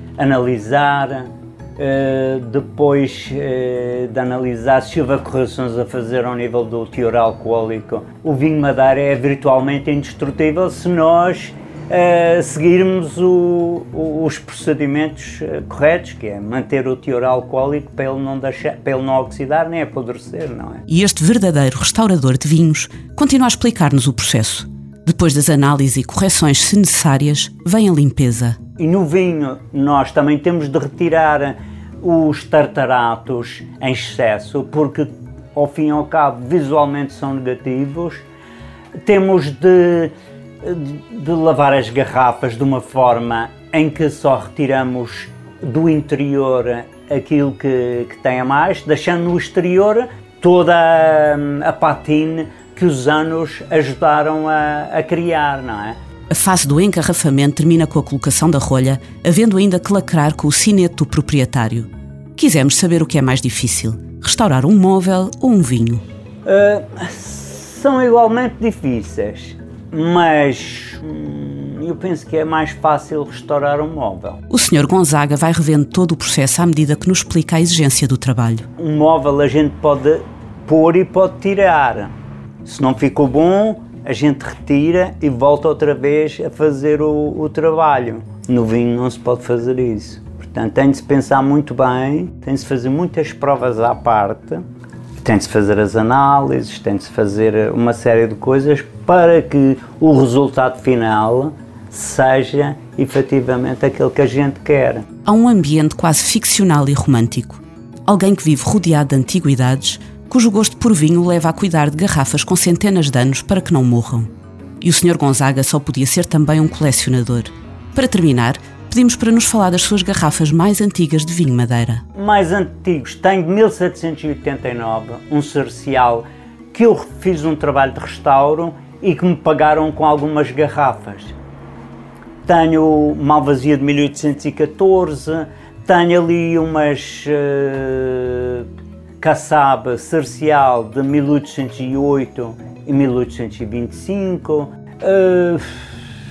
analisar, uh, depois uh, de analisar se houve correções a fazer ao nível do teor alcoólico. O vinho Madeira é virtualmente indestrutível se nós uh, seguirmos o, o, os procedimentos corretos, que é manter o teor alcoólico para ele, não deixar, para ele não oxidar nem apodrecer, não é? E este verdadeiro restaurador de vinhos continua a explicar-nos o processo. Depois das análises e correções se necessárias, vem a limpeza. E no vinho nós também temos de retirar os tartaratos em excesso, porque ao fim e ao cabo visualmente são negativos. Temos de, de lavar as garrafas de uma forma em que só retiramos do interior aquilo que, que tem a mais, deixando no exterior toda a, a patine que os anos ajudaram a, a criar, não é? A fase do engarrafamento termina com a colocação da rolha, havendo ainda que lacrar com o sinete do proprietário. Quisemos saber o que é mais difícil: restaurar um móvel ou um vinho? Uh, são igualmente difíceis, mas hum, eu penso que é mais fácil restaurar um móvel. O Sr. Gonzaga vai revendo todo o processo à medida que nos explica a exigência do trabalho. Um móvel a gente pode pôr e pode tirar. Se não ficou bom, a gente retira e volta outra vez a fazer o, o trabalho. No vinho não se pode fazer isso. Portanto, tem de se pensar muito bem, tem de se fazer muitas provas à parte, tem de se fazer as análises, tem de se fazer uma série de coisas para que o resultado final seja efetivamente aquele que a gente quer. Há um ambiente quase ficcional e romântico. Alguém que vive rodeado de antiguidades cujo gosto por vinho leva a cuidar de garrafas com centenas de anos para que não morram. E o Sr. Gonzaga só podia ser também um colecionador. Para terminar, pedimos para nos falar das suas garrafas mais antigas de vinho Madeira. Mais antigos, tenho de 1789, um cercial que eu fiz um trabalho de restauro e que me pagaram com algumas garrafas. Tenho Malvasia de 1814, tenho ali umas uh, Kassab Cercial de 1808 e 1825. Uh, eh,